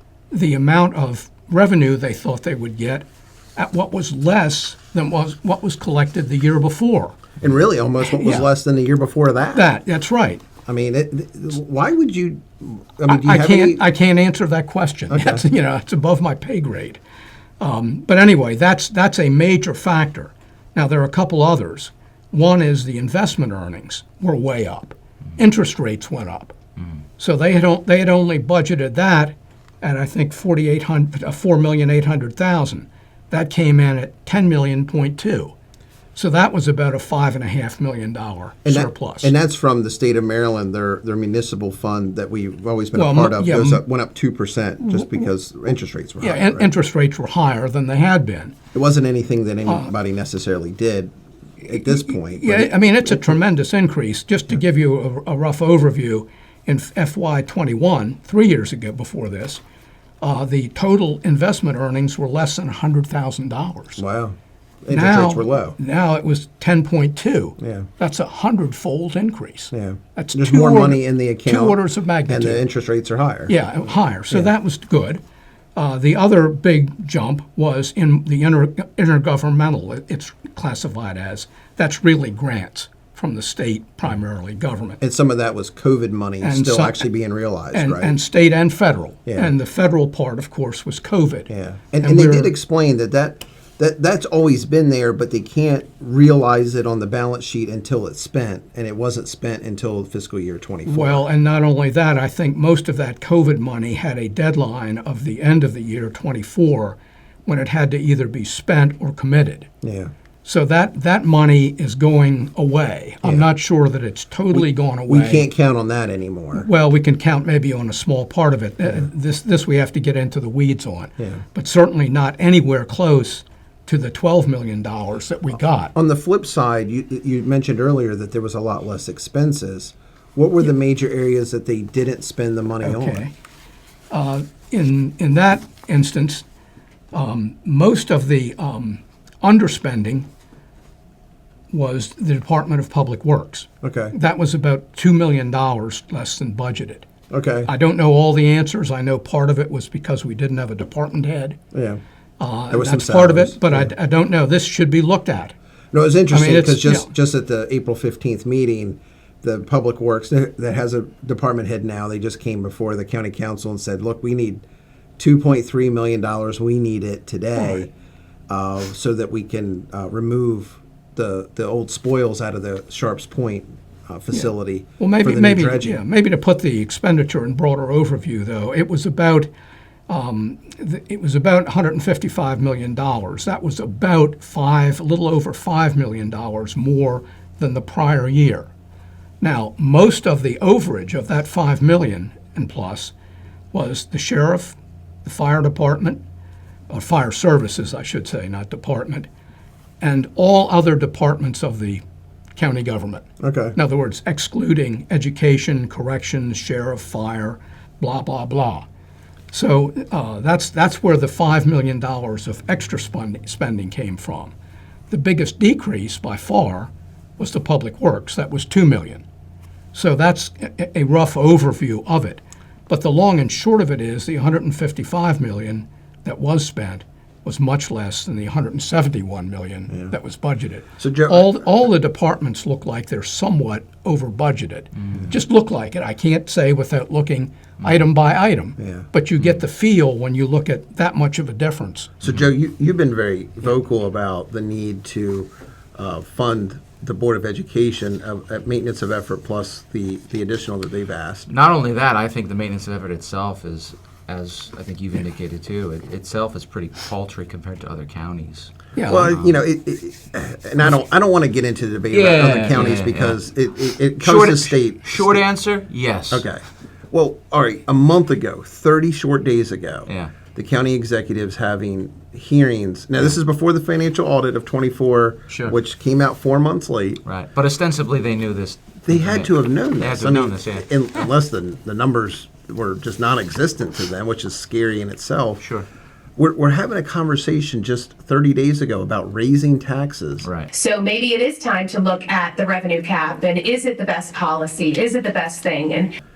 the amount of revenue they thought they would get at what was less than was what was collected the year before. And really, almost what was Yeah. less than the year before that. That that's right. I mean, it, th- why would you? I mean, do you I have can't any? I can't answer that question. That's you know it's above my pay grade. Um, but anyway, that's that's a major factor. Now there are a couple others. One is the investment earnings were way up. Mm. Interest rates went up. So they had o- they had only budgeted that at I think forty eight hundred uh, four million eight hundred thousand. That came in at ten million point two. So that was about a five and a half million dollar and that- surplus. and that's from the state of Maryland. Their their municipal fund that we've always been Well, a mo- part of yeah, goes m- up, went up two percent just because interest rates were yeah, high. and right? interest rates were higher than they had been. it wasn't anything that anybody necessarily did at this point. but Uh, Yeah, I mean, it's a tremendous increase. Just to give you a, a rough overview, in FY21, three years ago before this, uh, the total investment earnings were less than $100,000. wow, interest now, rates were low. Now it was 10.2. Yeah. That's a hundredfold increase. Yeah, That's there's two more order- money in the account. Two orders of and magnitude. the interest rates are higher. Yeah, uh, higher. So that was good. Uh, the other big jump was in the inter- intergovernmental, it- it's classified as. That's really grants from the state, primarily government, and some of that was COVID money still some- actually being realized, and, right? and state and federal. Yeah. And the federal part, of course, was COVID. Yeah, and, and, they we're- did explain that, that that that's always been there, but they can't realize it on the balance sheet until it's spent, and it wasn't spent until fiscal year twenty four. Well, and not only that, I think most of that COVID money had a deadline of the end of the year 24 when it had to either be spent or committed. yeah, So that, that money is going away. I'm not sure that it's totally gone away. we can't count on that anymore. Well, we can count maybe on a small part of it. Uh, This, this we have to get into the weeds on. But certainly not anywhere close to the $12 million that we got. On the flip side, you you mentioned earlier that there was a lot less expenses. What were the major areas that they didn't spend the money Okay. Uh, In, in that instance, um, most of the um, underspending was the Department of Public Works. on? Okay, That was about $2 million less than budgeted. okay, I don't know all the answers. I know part of it was because we didn't have a department head. yeah. Uh, There was some that's part of salaries, it, but I, I don't know. This should be looked at. No, it was interesting it's- because just yeah. just at the April fifteenth meeting, the Public Works that that has a department head now, they just came before the county council and said, "Look, we need two point three million dollars. We need it today, uh, so that we can uh, remove the the old spoils out of the Sharps Point uh, facility Well, maybe for the maybe new dredging." yeah, maybe to put the expenditure in broader overview, though, it was about um, th- it was about 155 million dollars. That was about five, a little over five million dollars more than the prior year. Now, most of the overage of that five million and plus was the sheriff, the fire department, or fire services, I should say, not department, and all other departments of the county government. Okay. In other words, excluding education, corrections, sheriff, fire, blah, blah, blah. So uh, that's, that's where the $5 million of extra spending, spending came from. The biggest decrease by far was the public works, that was $2 million. So that's a, a rough overview of it. But the long and short of it is the 155 million that was spent was much less than the 171 million that was budgeted. So Joe- all all the departments look like they're somewhat over budgeted. Just look like it. I can't say without looking item by item. Yeah. But you get the feel when you look at that much of a difference. So, Joe, you, you've been very vocal about the need to uh, fund the Board of Education of, at maintenance of effort plus the, the additional that they've asked. Not only that, I think the maintenance of effort itself is, as I think you've indicated too, it, itself is pretty paltry compared to other counties. Yeah. Well, you know, it, it, and I don't, I don't want to get into the debate about other Yeah, counties yeah, because It, it, it comes to state. Short state- answer, yes. Okay. Well, all right. A month ago, 30 short days ago, Yeah. the county executives having hearings. Now, this is before the financial audit of 24, Sure. which came out four months late. Right, but ostensibly they knew this. They had to have known this. Mm-hmm. They had to I have known mean, this, yeah. un- Unless the, the numbers were just non-existent to them, which is scary in itself. Sure. We're, we're having a conversation just 30 days ago about raising taxes. Right. So maybe it is time to look at the revenue cap and is it the best policy? Is it the best thing? And